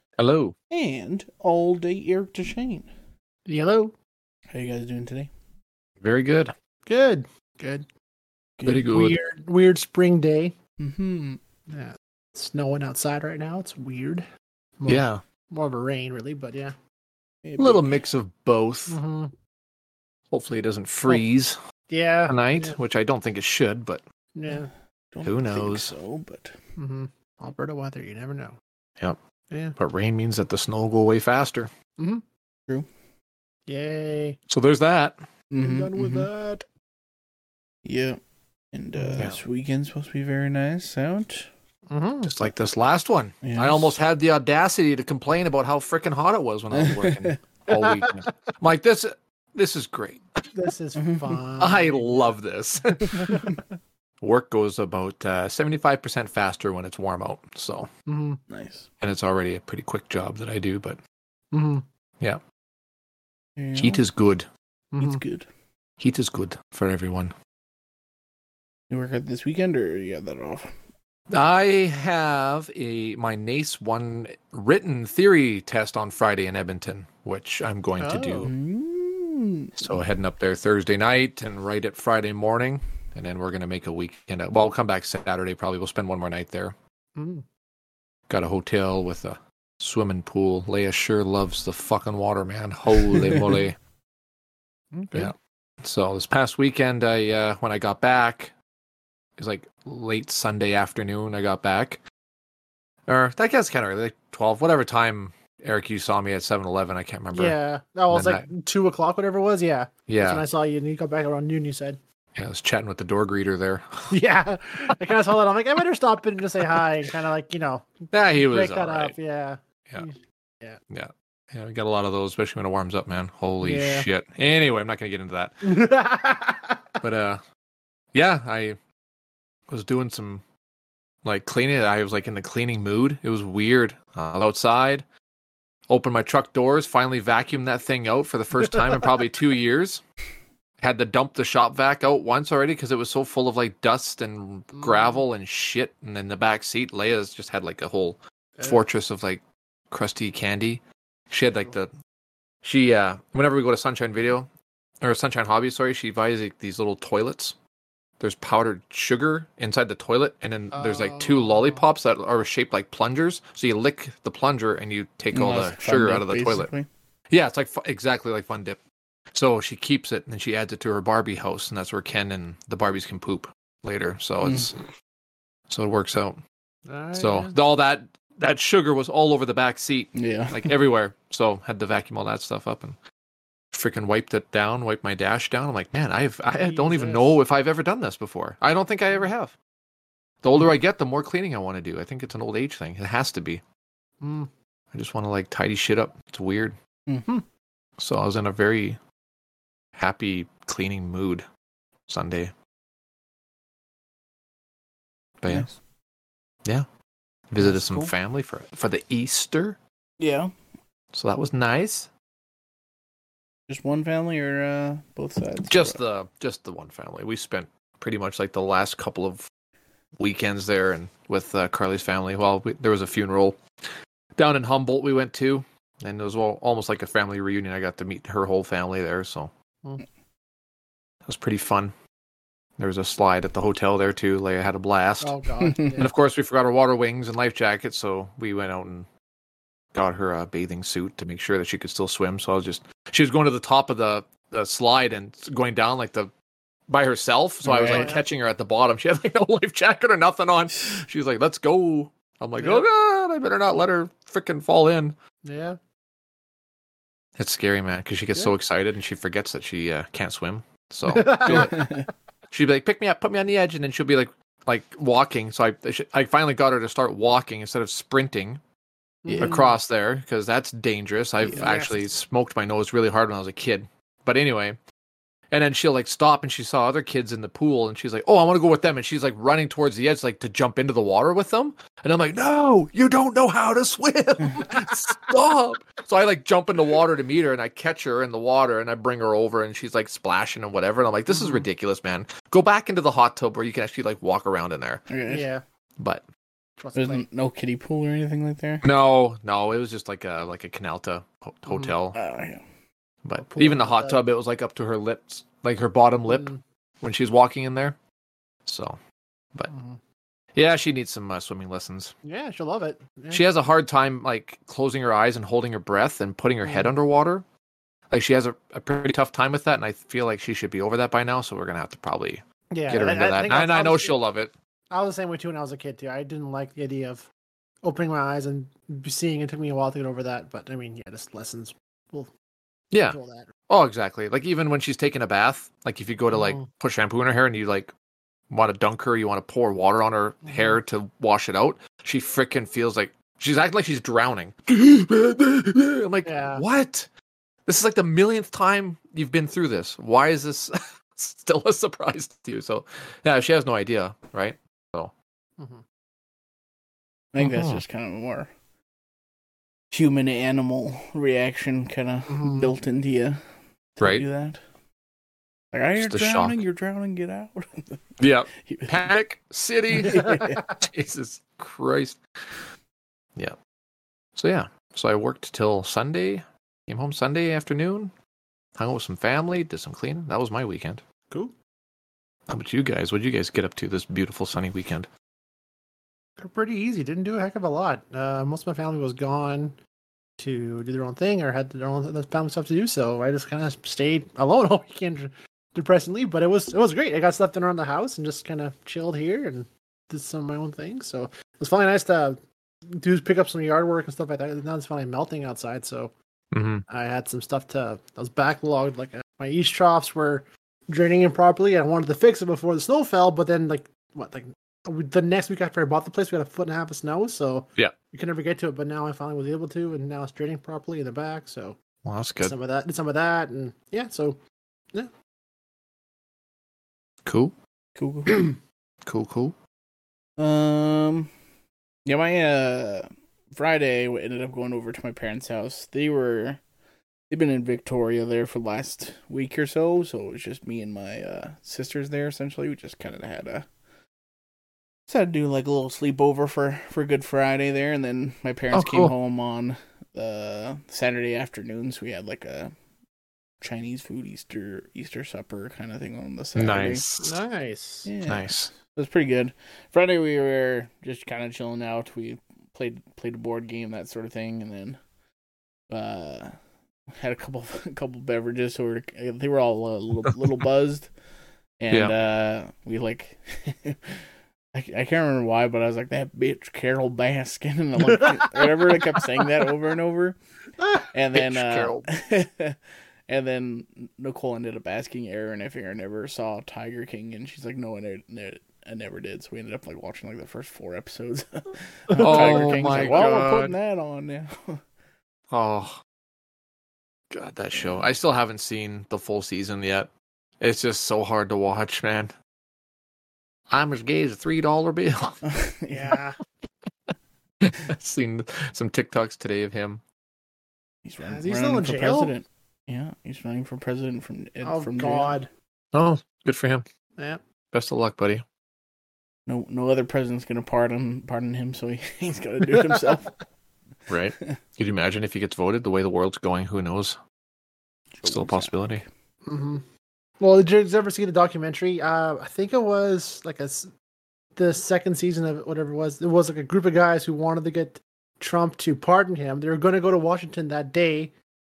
Hello. and all day Eric Deshane. Hello. How you guys doing today? Very good. Good. Good. Very good. Weird. Weird spring day. Mm-hmm. Yeah. It's snowing outside right now. It's weird. More, Yeah. More of a rain, really, but yeah. A little mix of both. Mm-hmm. Hopefully it doesn't freeze Yeah. tonight, Yeah. which I don't think it should, but Yeah. Don't who think knows? So, but Mm-hmm. Alberta weather. You never know. but rain means that the snow will go away faster. Yay. So there's that. I'm Mhm, done with mhm. that. Yeah. And uh, Yeah. this weekend's supposed to be very nice out. Mm-hmm. Just like this last one. I Yes. almost had the audacity to complain about how freaking hot it was when I was working all weekend. I'm like this this is great. This is Mhm. fun. I love this. Work goes about uh, 75% faster when it's warm out. So, Mm-hmm. nice. and it's already a pretty quick job that I do, but Mm-hmm. Yeah. heat is good. Mm-hmm. Mm-hmm. Heat's good. Heat is good for everyone. You work out this weekend, or you got that off? I have a my NACE one written theory test on Friday in Edmonton, which I'm going to Oh. do. Mm. So heading up there Thursday night and write it Friday morning, and then we're gonna make a weekend. Well, I'll come back Saturday probably. We'll spend one more night there. Mm. Got a hotel with a swimming pool. Leia sure loves the fucking water, man. Holy moly! Okay. Yeah. So this past weekend, I uh, when I got back, it was like late Sunday afternoon. I got back, or that guy's kind of early, like twelve, whatever time Eric you saw me at 7-Eleven. I can't remember. Yeah. That was Then like two o'clock, whatever it was. Yeah. That's when yeah. I saw you, and you got back around noon. You said, Yeah, I was chatting with the door greeter there. "Yeah." I kind of saw that. I'm like, I better stop in to say hi and kind of like you know Yeah, he was break all that right. up. Yeah. Yeah, we got a lot of those, especially when it warms up, man. Holy Yeah. shit. Anyway, I'm not gonna get into that. mm-hmm. But uh, yeah, I was doing some like cleaning. I was like in the cleaning mood. It was weird. Uh, I was outside, opened my truck doors, finally vacuumed that thing out for the first time in probably two years. Had to dump the shop vac out once already because it was so full of like dust and gravel and shit. And then the back seat, Leia's just had like a whole fortress of like crusty candy. She had like the she uh whenever we go to Sunshine Video or Sunshine Hobby, sorry, she buys like, these little toilets. There's powdered sugar inside the toilet, and then there's like two Oh. lollipops that are shaped like plungers. So you lick the plunger and you take all the Unless sugar Sunday, out of the toilet. basically. Yeah, it's like fu- exactly like Fun Dip. So she keeps it and then she adds it to her Barbie house, and that's where Ken and the Barbies can poop later. So Mm. it's so it works out. Alright, So Oh, yeah. th- all that that sugar was all over the back seat, Yeah. like everywhere. So had to vacuum all that stuff up and freaking wiped it down, wiped my dash down. I'm like, man, I've I don't even Jesus. know if I've ever done this before. I don't think I ever have. The older I get, the more cleaning I want to do. I think it's an old age thing. It has to be. Hmm. Mm. I just want to like tidy shit up. It's weird. Hmm. Mhm. So I was in a very happy cleaning mood Sunday. But yeah, Nice. visited That's some cool. family for for the Easter. Yeah. So that was nice. Just one family or uh, both sides? Just the just the one family. We spent pretty much like the last couple of weekends there, and with uh, Carly's family. Well, we, there was a funeral down in Humboldt we went to, and it was all, almost like a family reunion. I got to meet her whole family there, so Mm. it was pretty fun. There was a slide at the hotel there too. Leia had a blast, Oh god. yeah. and of course we forgot our water wings and life jackets, so we went out and got her a bathing suit to make sure that she could still swim. So I was just she was going to the top of the, the slide and going down like the by herself. So I was like Right. catching her at the bottom. She had like no life jacket or nothing on. She was like, "Let's go." I'm like, Yeah. "Oh God, I better not let her freaking fall in." yeah. It's scary, man, because she gets Yeah. so excited and she forgets that she uh, can't swim. So the. she'd be like, "Pick me up, put me on the edge," and then she'll be like, like walking. So I, I sh- I finally got her to start walking instead of sprinting Mm-hmm. Yeah. across there because that's dangerous. I've Yeah. actually smoked my nose really hard when I was a kid. But anyway, And then she'll like stop and she saw other kids in the pool and she's like, Oh, I want to go with them. And she's like running towards the edge, like to jump into the water with them. And I'm like, No, you don't know how to swim. Stop. so I like jump in the water to meet her and I catch her in the water and I bring her over and she's like splashing and whatever. And I'm like, This is Mhm. ridiculous, man. Go back into the hot tub where you can actually like walk around in there. Okay. Yeah. But Trust There's me. n- no kiddie pool or anything like there. no, no, it was just like a like a Canalta ho- Mhm. hotel. Oh, yeah. But pool even the like hot that. tub, it was like up to her lips, like her bottom lip Mm, when she's walking in there. So but- mhm. yeah, she needs some uh, swimming lessons. Yeah, she'll love it. Yeah. She has a hard time like closing her eyes and holding her breath and putting her head Mm. underwater. Like she has a, a pretty tough time with that, and I feel like she should be over that by now. So we're gonna have to probably yeah, get her I- into I that. think And I, and I know was- she'll love it. I was the same way too when I was a kid too. I didn't like the idea of opening my eyes and seeing. It took me a while to get over that, but I mean, yeah, just lessons Yeah. control that. Oh, exactly. Like even when she's taking a bath, like if you go to like Mhm. put shampoo in her hair and you like want to dunk her, you want to pour water on her Mhm. hair to wash it out, she freaking feels like she's acting like she's drowning. I'm like, Yeah. what? This is like the millionth time you've been through this. Why is this still a surprise to you? So, yeah, she has no idea, right? Mhm. I think that's Mhm. just kind of more human animal reaction kind of Mm-hmm. Mhm. built into you. to Mm. Right. Do that. Like, I hear Just a drowning, shock. you're drowning, get out. Yeah. You- Panic City. Yeah. Jesus Christ. Yeah. So yeah. So I worked till Sunday. Came home Sunday afternoon. Hung out with some family. Did some cleaning. That was my weekend. Cool. How about you guys? What would you guys get up to this beautiful sunny weekend? They're pretty easy. Didn't do a heck of a lot. Uh, most of my family was gone to do their own thing or had their own other family stuff to do. So I just kind of stayed alone all weekend, depressingly. But it was it was great. I got stuff done around the house and just kind of chilled here and did some of my own things. So it was finally nice to do pick up some yard work and stuff like that. Now it's finally melting outside, so Mm-hmm. I had some stuff to. I was backlogged. Like uh, my east troughs were draining improperly. I wanted to fix it before the snow fell, but then like what like the next week after I bought the place, we had a foot and a half of snow, so Yeah. you could never get to it. But now I finally was able to, and now it's draining properly in the back. So Well, that's did good. some of that, did some of that, and yeah. So Cool. cool. Cool. Cool. Um, yeah, my uh Friday we ended up going over to my parents' house. They were they've been in Victoria there for the last week or so, so it was just me and my uh sisters there essentially. We just kind of had a just had to do like a little sleepover for for Good Friday there, and then my parents Oh, cool. came home on uh Saturday afternoon, so we had like a Chinese food Easter Easter supper kind of thing on the Saturday. Nice. nice. Yeah. Nice. It was pretty good. Friday we were just kind of chilling out. We played played a board game, that sort of thing, and then uh, had a couple a couple beverages. So we were, they were all a little little buzzed, and uh, we like. I, I can't remember why, but I was like that bitch Carol Baskin, and I'm like, whatever. I kept saying that over and over, Ah, and then Bitch Carol. uh, and then Nicole ended up asking Erin if Erin ever saw Tiger King, and she's like, no, I, ne- ne- I never did. So we ended up like watching like the first four episodes. of Oh It's my like, well, God. we're putting that on now. Oh, God, that show. I still haven't seen the full season yet. It's just so hard to watch, man. I'm as gay as a three dollar bill. yeah. I've seen some TikToks today of him. he's, run, Is he still running in for jail? president. Yeah, he's running for president from Ed, oh from jail. God. Oh, good for him. Yeah. Best of luck, buddy. No, no other president's gonna pardon pardon him, so he, he's got to do it himself. Right? Could you imagine if he gets voted the way the world's going? Who knows? Still a possibility. hmm Well, did you guys ever see the documentary? Uh, I think it was like a s- the second season of it, whatever it was. It was like a group of guys who wanted to get Trump to pardon him. They were going to go to Washington that day